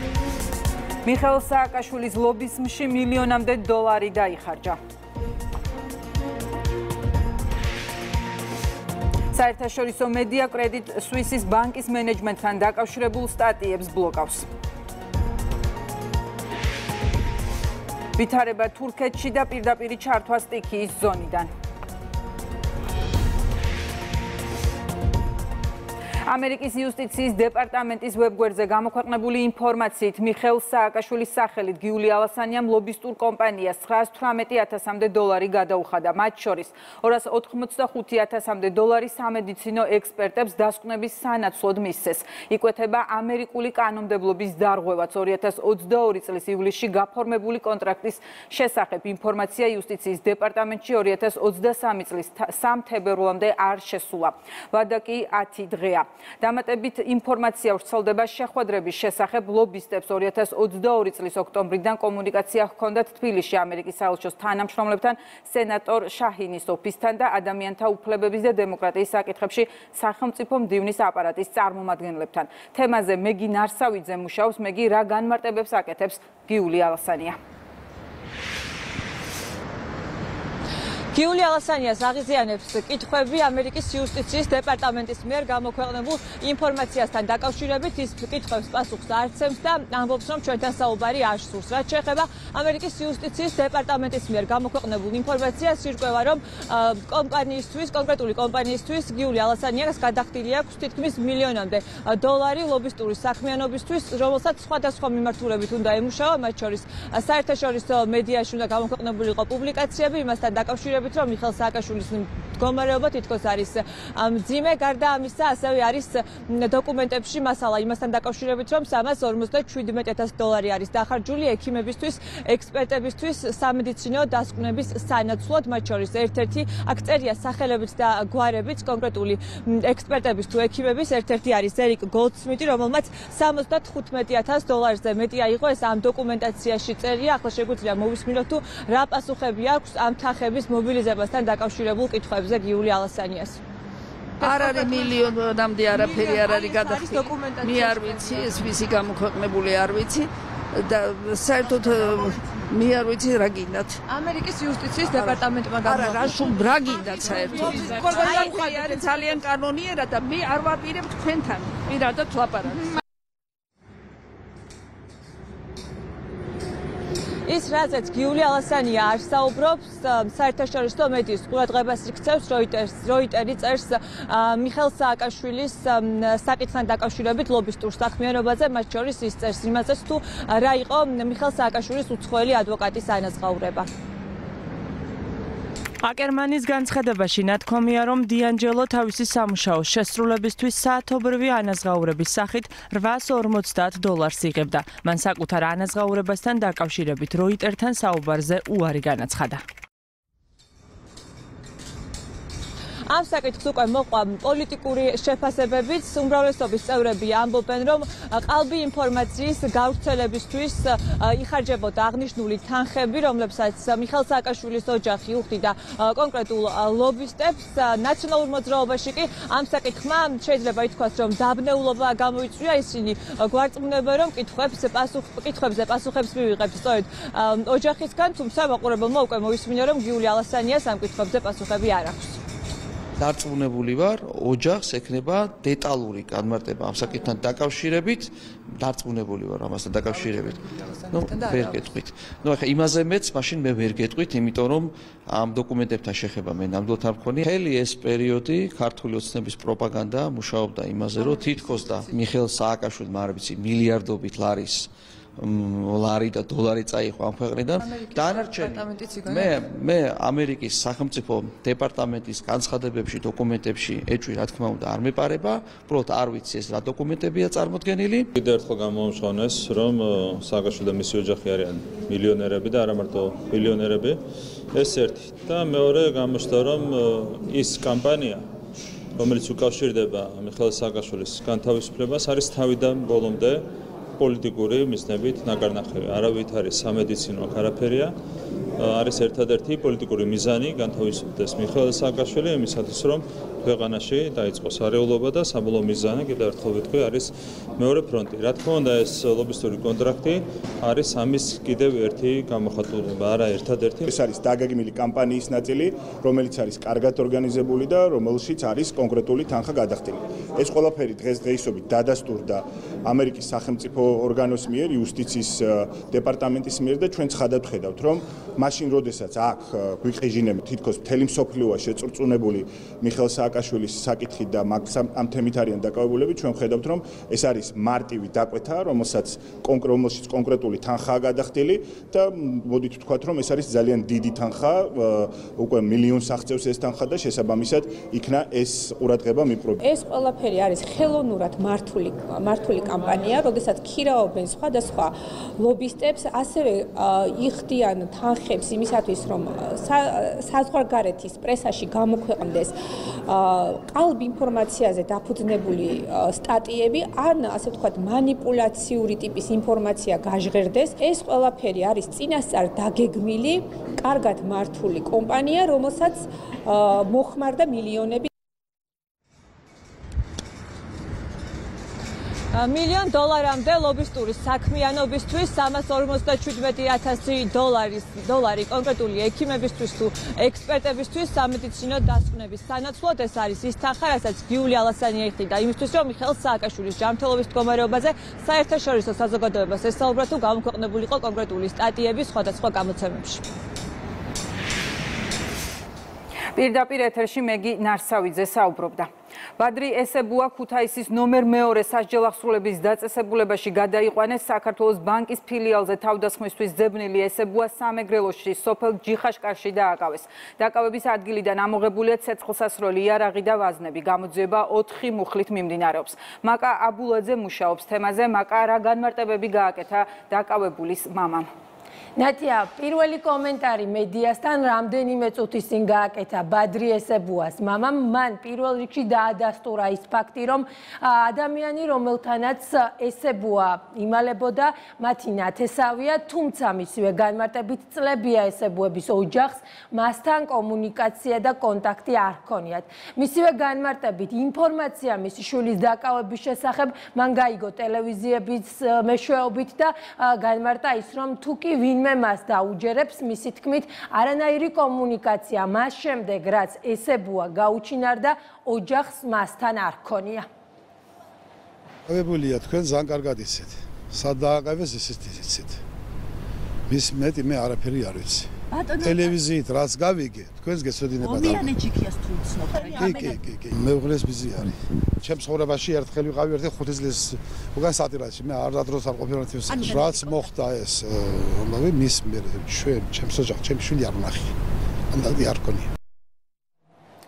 მიხეილ სააკაშვილის ლობიზმში მილიონამდე დოლარი დაიხარჯა. საერთაშორისო მედია კრედიტ სუისის ბანკის მენეჯმენტთან დაკავშირებულ სტატიებს ბლოკავს. ვითარება თურქეთში და პირდაპირი ჩართვა სტიქიის ზონიდან. ამერიკის იუსტიციის დეპარტამენტის ვებგვერდზე გამოქვეყნებული ინფორმაციით მიხელ სააკაშვილის სახელით გიული ალასანიამ ლობისტურ კომპანიას 918000-მდე დოლარი გადაუხადა. მათ შორის 285000-მდე დოლარი სამედიცინო ექსპერტებს დასკვნების სანაცვლოდ მისცეს. იკვეთება ამერიკული კანონმდებლობის დარღვევაც 2022 წლის ივლისში გაფორმებული კონტრაქტის შესახებ. ინფორმაცია იუსტიციის დეპარტამენტში 2023 წლის 3 თებერვლამდე არ შესულა. ვადაკი 10 დღეა. დამატებით ინფორმაცია ვრცელდება შეხვედრების შესახებ. ლობისტებს 2022 წლის ოქტომბრიდან კომუნიკაცია ჰქონდათ თბილისში ამერიკის საელჩოს თანამშრომლებთან სენატორ შაჰინის ოფისთან და ადამიანთა უფლებების და დემოკრატიის საკითხებში სახელმწიფო მდივნის აპარატის წარმომადგენლებთან. თემაზე მეგი ნარსავიძე მუშაობს მეგი რა განმარტებებს აკეთებს გიული ალასანია გიული ალასანიას აღიზიანებს კითხვები ამერიკის იუსტიციის დეპარტამენტის მიერ გამოქვეყნებულ ინფორმაციასთან დაკავშირებით. ის კითხვებს პასუხს არცემს და ამბობს რომ ჩვენთან საუბარი არ სურს. რაც შეეხება ამერიკის იუსტიციის დეპარტამენტის მიერ გამოქვეყნებულ ინფორმაციას ირკვევა რომ კომპანიისთვის კონკრეტული კომპანიისთვის გიული ალასანიას გადახდილი აქვს თითქმის მილიონამდე დოლარი ლობისტური საქმიანობისთვის რომელსაც სხვადასხვა მიმართულებით უნდა ემუშავა. მათ შორის საერთაშორისო მედიაში უნდა გამოქვეყნებული იყო პუბლიკაციები იმასთან დაკავშირებით ვფიქრობთ, რომ მიხელ სააკაშვილის მდგომარეობა თითქოს არის მძიმე, გარდა ამისა, ასევე არის დოკუმენტებში მასალა იმასთან დაკავშირებით, რომ 357000 დოლარი არის დახარჯული ექიმებისთვის, ექსპერტებისთვის, სამედიცინო დასკვნების სანაცვლოდ, მათ შორის ერთ-ერთი აქ წერია სახელებით და გვარებით კონკრეტული ექსპერტების თუ ექიმების, ერთ-ერთი არის ერიკ გოლდსმიტი, რომელმაც 75000 დოლარზე მეტი აიღო ეს ამ დოკუმენტაციაში წერია, ახლა შეგვიძლია მოვისმინოთ თუ რა პასუხები აქვს ამ თანხების მობილიზაციაზე მობილიზებასთან დაკავშირებულ კითხვებზე გიული ალასანიას. არ არის მილიონამდე არაფერი არ არის გადახდილი. მე არ ვიცი, ეს ვისი გამოქვეყნებული არ ვიცი და საერთოდ მე არ ვიცი რა გინდათ. ამერიკის იუსტიციის დეპარტამენტმა გამოაქვეყნა. არა, რა სულ რა გინდათ საერთოდ. ყველგან არის ძალიან კანონიერად და მე არ ვაპირებ თქვენთან. პირადად ლაპარაკს. ის რაზეც გიული ალასანია არ საუბრობს საერთაშორისო მედიის ყურადღებას იქცევს როიტერს როიტერი წერს მიხელ სააკაშვილის საკითხთან დაკავშირებით ლობისტურ საქმიანობაზე მათ შორის ის წერს იმაზეც თუ რა იყო მიხელ სააკაშვილის უცხოელი ადვოკატის ანაზღაურება აკერმანის განცხადებაში ნათქვამია, რომ დიანჯელო თავისი სამუშაოს შესრულებისთვის საათობრივი ანაზღაურების სახით 850 დოლარს იღებდა. მან საკუთარ ანაზღაურებასთან დაკავშირებით როიტერთან საუბარზე უარი განაცხადა. ამ საკითხს უკვე მოყვა პოლიტიკური შეფასებებიც. უმრავლესობის წევრები ამბობენ რომ ყალბი ინფორმაციის გავრცელებისთვის იხარჯებოდა აღნიშნული თანხები რომლებსაც მიხელ სააკაშვილის ოჯახი უხდიდა კონკრეტულ ლობისტებს. ნაციონალურ მოძრაობაში კი ამ საკითხმა შეიძლება ითქვას რომ დაბნეულობა გამოიწვია. ისინი გვარწმუნებენ რომ კითხვებს პასუხ კითხვებზე პასუხებს მივიღებთ სწორედ ოჯახისგან თუმცა მაყურებელმა უკვე მოისმინა რომ გიული ალასანიას ამ კითხვებზე პასუხები არ აქვს დარწმუნებული ვარ, ოჯახს ექნება დეტალური განმარტება ამ საკითხთან დაკავშირებით, დარწმუნებული ვარ ამასთან დაკავშირებით. ნუ ვერ გეტყვით. ნუ ახლა იმაზე მეც მაშინ მე ვერ გეტყვით, იმიტომ რომ ამ დოკუმენტებთან შეხება მე ნამდვილად არ მქონია. ხელი ეს პერიოდი ქართული ოცნების პროპაგანდა მუშაობდა იმაზე, რომ თითქოს და მიხელ სააკაშვილმა არ ვიცი მილიარდობით ლარის ლარი და დოლარი წაიღო ამ ქვეყნიდან. დანარჩენი მე მე ამერიკის სახელმწიფო დეპარტამენტის განცხადებებში დოკუმენტებში ეჭვი რა თქმა უნდა არ მეპარება უბრალოდ არ ვიცი ეს რა დოკუმენტებია წარმოქმნილი კიდევ ერთხელ გამომშვენეს რომ სააგაშვილი და მისი ოჯახი არიან მილიონერები და არა მარტო მილიონერები ეს ერთი. და მეორე გამოჩნდა რომ ის კამპანია რომელიც უკავშირდება მიხეილ სააკაშვილის განთავისუფლებას არის თავიდან ბოლომდე პოლიტიკური მიზნებით ნაგარნახევი. არავით არის სამედიცინო არაფერია. არის ერთადერთი პოლიტიკური მიზანი განთავისუფლდეს მიხეილ სააკაშვილი იმისათვის რომ ქვეყანაში დაიწყოს არეულობა და საბოლოო მიზანი კიდევ ერთხელ ვიტყვი არის მეორე ფრონტი. რა თქმა უნდა ეს ლობისტური კონტრაქტი არის ამის კიდევ ერთი გამოხატულება, არა ერთადერთი. ეს არის დაგეგმილი კამპანიის ნაწილი, რომელიც არის კარგად ორგანიზებული და რომელშიც არის კონკრეტული თანხა გადახდილი. ეს ყველაფერი დღესდღეობით დადასტურდა ამერიკის სახელმწიფო ორგანოს მიერ, იუსტიციის დეპარტამენტის მიერ და ჩვენ ცხადად ვხედავთ, რომ მაშინ როდესაც აქ გვიყიჟინებ თითქოს მთელი მსოფლიოა შეწურწუნებული მიხელ სააკაშვილის საკითხი და ამ თემით არიან დაკავებულები, ჩვენ ვხედავთ, რომ ეს არის მარტივი დაკვეთა, რომელსაც კონკრეტულში კონკრეტული თანხაა გადახდილი და მოდით ვთქვათ, რომ ეს არის ძალიან დიდი თანხა, უკვე მილიონს აღწევს ეს თანხა და შესაბამისად იქნა ეს ყურადღება მიპყრობილი. ეს ყველაფერი არის ხელოვნურად მართული მართული კამპანია, როდესაც ქირაობენ სხვადასხვა ლობისტებს, ასევე იხდიან თანხებს ვაკეთებს იმისათვის, რომ საზღვარგარეთის პრესაში გამოქვეყნდეს ყალბ ინფორმაციაზე დაფუძნებული სტატიები ან ასე ვთქვათ манипуляციური ტიპის ინფორმაცია გაჟღერდეს. ეს ყველაფერი არის წინასწარ დაგეგმილი, კარგად მართული კომპანია, რომელსაც მოხმარდა მილიონები მილიონ დოლარამდე ლობისტური საქმიანობისთვის 357000 დოლარის დოლარი კონკრეტული ექიმებისთვის თუ ექსპერტებისთვის სამედიცინო დასკვნების სანაცვლოდ ეს არის ის თანხა, რასაც გიული ალასანი ეხიდა იმისთვის, რომ მიხელ სააკაშვილის ჯანმრთელობის მდგომარეობაზე საერთაშორისო საზოგადოებას ესაუბრა თუ გამოქვეყნებულიყო კონკრეტული სტატიები სხვადასხვა გამოცემებში. პირდაპირ ეთერში მეგი ნარსავიძე საუბრობდა. ბადრი ესებუა ქუთაისის ნომერ მეორე სასჯელახსრულების დაწესებულებაში გადაიყვანეს საქართველოს ბანკის ფილიალზე თავდასხმისთვის ძებნილი ესებუა სამეგრელოში სოფელ ჯიხაშკარში დააკავეს. დაკავების ადგილიდან ამოღებულია ცეცხლსასროლი იარაღი და ვაზნები. გამოძიება 4 მუხლით მიმდინარეობს. მაკა აბულაძე მუშაობს თემაზე. მაკა რა განმარტებები გააკეთა დაკავებულის მამამ? ნათია, პირველი კომენტარი მედიასთან რამდენიმე წუთის წინ გააკეთა ბადრი ესებუას. მამამ მან პირველ რიგში დაადასტურა ის ფაქტი, რომ ადამიანი, რომელთანაც ესებუა იმალებოდა, მათი ნათესავია, თუმცა მისივე განმარტებით წლებია ესებუების ოჯახს, მასთან კომუნიკაცია და კონტაქტი არ ჰქონიათ. მისივე განმარტებით ინფორმაცია მისი შვილის დაკავების შესახებ მან გაიგო ტელევიზიების მეშვეობით და განმარტა ის, რომ თუკი ვინმე ვინმე მას დაუჯერებს მისი თქმით არანაირი კომუნიკაცია მას შემდეგ რაც ესებუა გაუჩინარდა ოჯახს მასთან არ ქონია აღებულია თქვენ ძალიან კარგად იცით. სად დააყევეს ისიც იცით. მის მეტი მე არაფერი არ ვიცი ტელევიზიით რაც გავიგე, თქვენს გესოდინება და მომიანე ჯიქიას თუ ცნობ რა. კი, კი, კი, კი. მეუღლეს ბიზი არის. ჩემს ხოვრებაში ერთხელ ვიყავი ერთი ხუთი წლის უკან სატირაში, მე არ დადროს არ ყოფილი თვითონ. რაც მოხდა ეს, რომელი მის მე ჩვენ ჩემს ოჯახს, ჩემს შვილი არ ვნახე. ამდადი არ კონია.